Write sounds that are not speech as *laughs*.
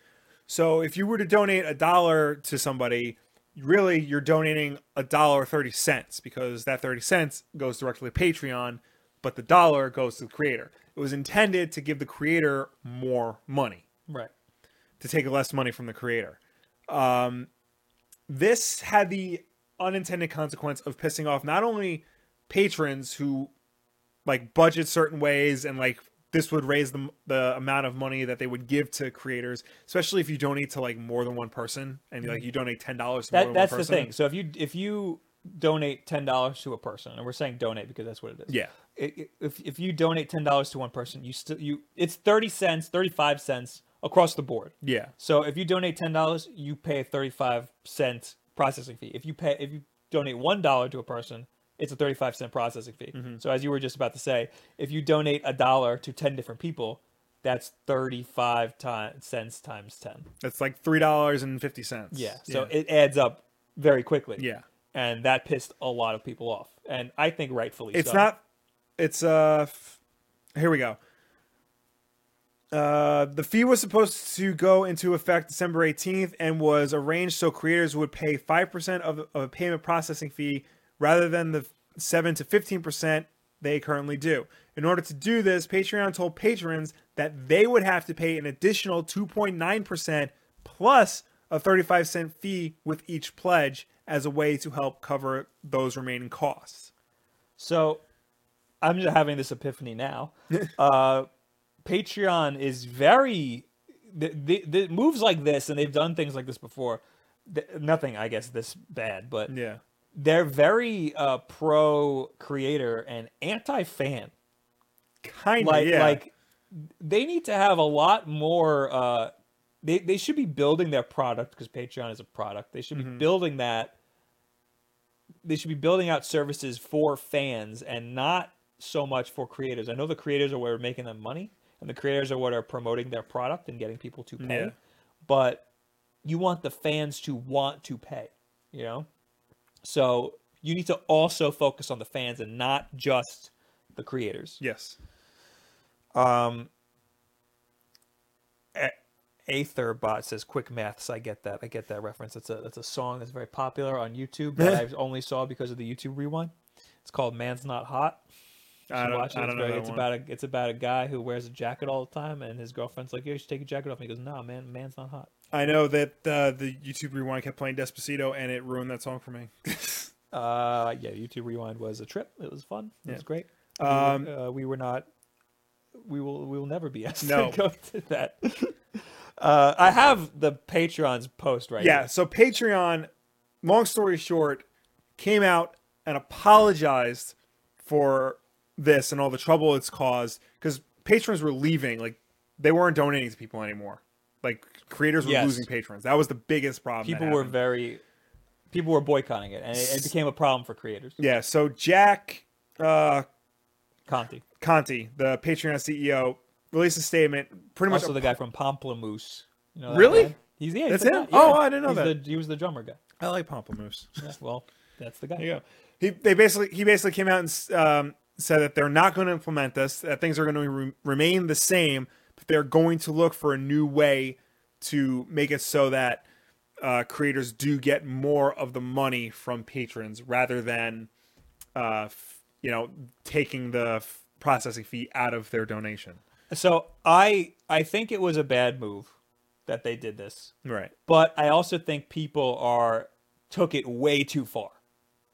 So if you were to donate a dollar to somebody, really you're donating a dollar thirty cents because that thirty cents goes directly to Patreon, but the dollar goes to the creator. It was intended to give the creator more money right. to take less money from the creator. Um, this had the unintended consequence of pissing off not only patrons who like budget certain ways and like this would raise the, the amount of money that they would give to creators, especially if you donate to like more than one person and like you donate ten dollars to more That than that's one the person. thing. So if you if you donate ten dollars to a person, and we're saying donate because that's what it is. Yeah. I- i- If if you donate ten dollars to one person, you still you it's thirty cents, thirty five cents across the board. Yeah. So if you donate ten dollars, you pay a thirty-five cent processing fee. If you pay if you donate one dollar to a person, it's a thirty-five cent processing fee. Mm-hmm. So as you were just about to say, if you donate a dollar to ten different people, that's thirty-five ti- cents times ten. That's like three dollars and fifty cents. Yeah. So it adds up very quickly. Yeah. And that pissed a lot of people off, and I think rightfully. It's so. not. It's uh. f- Here we go. Uh, the fee was supposed to go into effect December 18th and was arranged so creators would pay 5% of, of a payment processing fee rather than the 7 to 15% they currently do. In order to do this, Patreon told patrons that they would have to pay an additional 2.9% plus a 35 cent fee with each pledge as a way to help cover those remaining costs. So I'm just having this epiphany now. uh, Patreon is very the, the, the moves like this, and they've done things like this before. Th- nothing, I guess, this bad, but Yeah. they're very uh, pro creator and anti fan. Kind of, Like yeah. like they need to have a lot more. Uh, they they should be building their product because Patreon is a product. They should Mm-hmm. be building that. They should be building out services for fans and not so much for creators. I know the creators are where we're making them money, and the creators are what are promoting their product and getting people to pay. Yeah. But you want the fans to want to pay, you know? So you need to also focus on the fans and not just the creators. yes. Um A- Aetherbot says quick maths. I get that. I get that reference. It's a that's a song that's very popular on YouTube that I only saw because of the YouTube rewind. It's called Man's Not Hot. You I should don't, watch it. I It's, don't know. very- that it's one. about a it's about a guy who wears a jacket all the time and his girlfriend's like, Yeah, you should take your jacket off. And he goes, Nah, man, man's not hot. I know that uh, the YouTube rewind kept playing Despacito, and it ruined that song for me. Uh, yeah, YouTube Rewind was a trip. It was fun. It Yeah. was great. Um, we, were, uh, we were not. We will. We will never be asked No. to *laughs* go to that. uh, I have the Patreon's post right. yeah. So Patreon, long story short, came out and apologized for this and all the trouble it's caused because patrons were leaving. Like they weren't donating to people anymore. Like creators were Yes. losing patrons. That was the biggest problem. here. that people were happened. very. People were boycotting it, and it, it became a problem for creators. yeah. So Jack uh, Conti, Conti, the Patreon CEO, released a statement. Pretty much also the guy from Pomplamoose. You know that Really? guy? He's yeah. he's That's the him? guy, yeah. Oh, I didn't know He's that. the- he was the drummer guy. I like *laughs* Pomplamoose. Yeah, well, that's the guy. There you go. He they basically he basically came out and s- um, said that they're not going to implement this. That things are going to re- remain the same, but they're going to look for a new way to make it so that uh, creators do get more of the money from patrons rather than, uh, f- you know, taking the f- processing fee out of their donation. So I I think it was a bad move that they did this. Right. but I also think people are took it way too far.